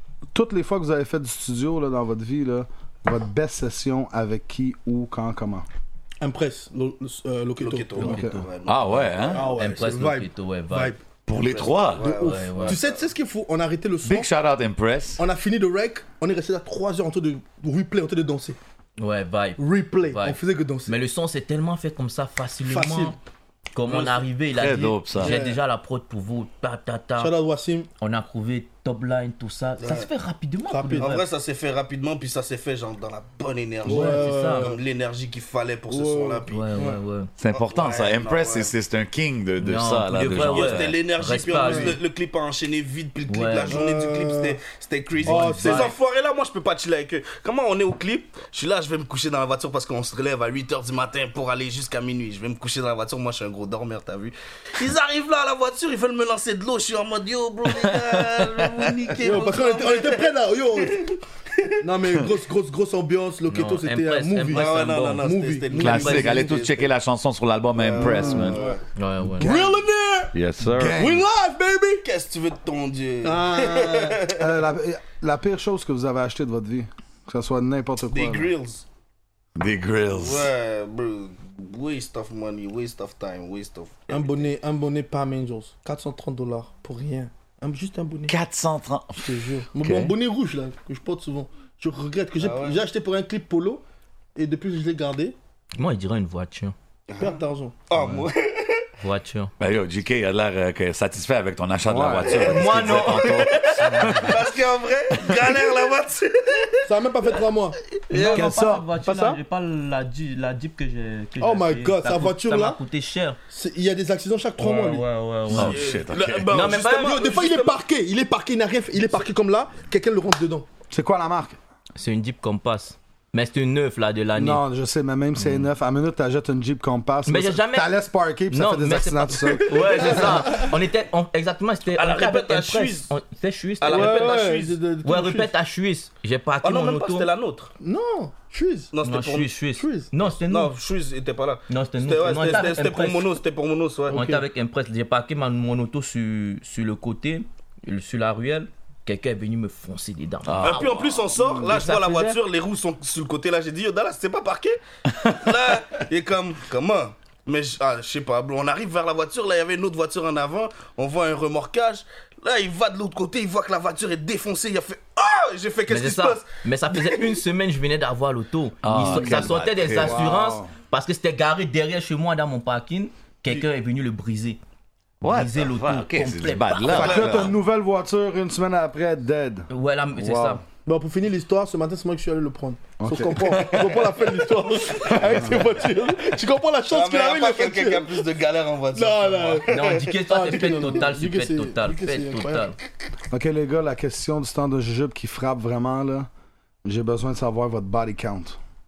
toutes les fois que vous avez fait du studio là, dans votre vie, là, votre best session avec qui, où, quand, comment Impress, lo, lo- euh, Loketo. Loketo, Ouais. Loketo, ouais. Ah ouais, hein? Ah ouais, Impress, c'est vibe. Loketo, ouais, vibe. Vibe. Pour les trois. Ouais, ouais. Tu sais, tu sais ce qu'il faut On a arrêté le son, Big shout out Impress. on a fini de rec, on est resté là 3 heures en train de replay, en train de danser. Ouais, vibe. Replay, Vibe. on faisait que danser. Mais le son s'est tellement fait comme ça facilement. Facile. Comme on est arrivé, il a Très dit dope, ça. J'ai Ouais. déjà la prod pour vous. Ta, ta, ta. Shout out Wassim, On a trouvé top line, tout ça. Ça se fait rapidement. pour Rapide. le En vibe. vrai, ça s'est fait rapidement, puis ça s'est fait genre dans la bonne énergie. Ouais, c'est ça. Comme l'énergie qu'il fallait pour ce son-là. Puis Ouais, ouais, ouais. C'est important, ça. Ouais, Impress, ouais. c'est c'est un king de, de Non, ça, pour là, de de vrai, genre. euh, Yo, ouais. c'était l'énergie, puis Respect en à plus, lui. le, le clip a enchaîné vite, puis le clip, Ouais. la journée du clip, c'était- c'était crazy. Oh, Ces ouais. enfoirés-là, moi, je peux pas chiller avec eux. Comment on est au clip Je suis là, je vais me coucher dans la voiture parce qu'on se relève à 8h du matin pour aller jusqu'à minuit. Je vais me coucher dans la voiture, moi, je suis un gros dormeur, t'as vu Ils arrivent là à la voiture, ils veulent me lancer de l'eau. Je suis en mode, yo, bro, les gars, vous niquez. Ah. Yo, vos parce qu'on était, on était prêts là, yo. non mais grosse, grosse, grosse ambiance. Loketo, Non, c'était un Impress, movie. Impress, Ah ouais, non, non, non, c'était- Movie. c'était une Classique. Impress, Allez tous checker la chanson sur l'album Euh, Impress, man. Ouais, ouais. Real in there, Yes, sir. we live, baby. Qu'est-ce que tu veux de ton Dieu Euh, la, la pire chose que vous avez achetée de votre vie, que ce soit n'importe quoi. Des là. grills. Des grills. Ouais, bro. Waste of money, waste of time, waste of. Un bonnet, un bonnet Palm Angels, 430 dollars pour rien. Un- juste un bonnet. 430. Je te jure. Mon mon bonnet rouge là, que je porte souvent. Je regrette que j'ai Ah j'ai acheté pour un clip polo et depuis je l'ai gardé. Moi, il dirait une voiture. Perte d'argent. Ah, moi. Voiture. Ben yo, JK a l'air euh, que satisfait avec ton achat de la Ouais. voiture. Moi, non. Parce qu'en vrai, galère la voiture. Ça a même pas fait trois mois. Non, Quelle non, sorte pas cette voiture Pas ça là, j'ai pas la, Jeep- la Jeep que j'ai. que Oh j'ai my acheté. Ça God, sa coûte- voiture, Ça là m'a coûté cher. C'est- Il y a des accidents chaque trois mois lui. ouais, Oh shit, ok. Le- bon, Non, mais pas- justement, Yo, des fois il est parqué, il est parqué, il n'a rien fait. Il est parqué comme là, quelqu'un le rentre dedans. C'est quoi la marque C'est une Jeep Compass. Mais c'est une neuf là de l'année. Non, je sais, mais même si c'est neuf, à minute, t'achètes une Jeep Compass. Mais là, j'ai jamais- T'as laissé parker, puis ça Non, fait des mais accidents tout c'est seul. Ouais, c'est ça. On était on- exactement, c'était. À la on était avec répète à Impress. Suisse. On- C'était Suisse. À Ah, la ouais. répète à ouais, Suisse. de- de- de- Ouais, de- répète à Suisse. J'ai parqué Ah non, mon même pas, auto. c'était la nôtre. Non, Suisse. Non, Non, c'était pour Suisse, Suisse. Suisse. Non, c'était nous. Non, Suisse était pas là. Non, c'était nous. C'était ouais, Non, on était c'était- avec c'était pour Impress. Monos, c'était pour Monos, ouais. On était avec Impress. J'ai parqué ma- mon auto sur, sur le côté, sur la ruelle. Quelqu'un est venu me foncer des dents. Et puis en plus on sort, là je Ça vois la faisait- voiture, les roues sont sur le côté là, j'ai dit yo Dallas c'est pas parqué Là, et comme, comment Mais je ah, je sais pas, bro, on arrive vers la voiture, là il y avait une autre voiture en avant, on voit un remorquage, là il va de l'autre côté, il voit que la voiture est défoncée, il a fait Ah J'ai fait Mais qu'est-ce qui c'est se ça. passe Mais ça faisait une semaine je venais d'avoir l'auto. Ah, Ils sont- ça quel sortait bah, des bâtard. assurances parce que c'était garé derrière chez moi dans mon parking. Quelqu'un est venu le briser. What briser the l'auto fuck? Ok, c'est du bad complètement. luck. Fait que là, t'as une nouvelle voiture une semaine après, dead. Ouais, là, c'est Wow. ça. Bon, pour finir l'histoire, ce matin, c'est moi que je suis allé le prendre. Ok. Tu comprends, tu comprends la fin de l'histoire avec ses voitures. Tu comprends la chance Ah, mais qu'il y a avait, pas la quelqu'un qui a plus de galère en voiture. Non, que non. moi. Non, dis que toi, Ah, t'es dis pète que non. totale, Dis tu que pètes c'est- totale, dis que c'est pète incroyable. totale. Ok, les gars, la question du temps de jujube qui frappe vraiment, là, j'ai besoin de savoir votre body count.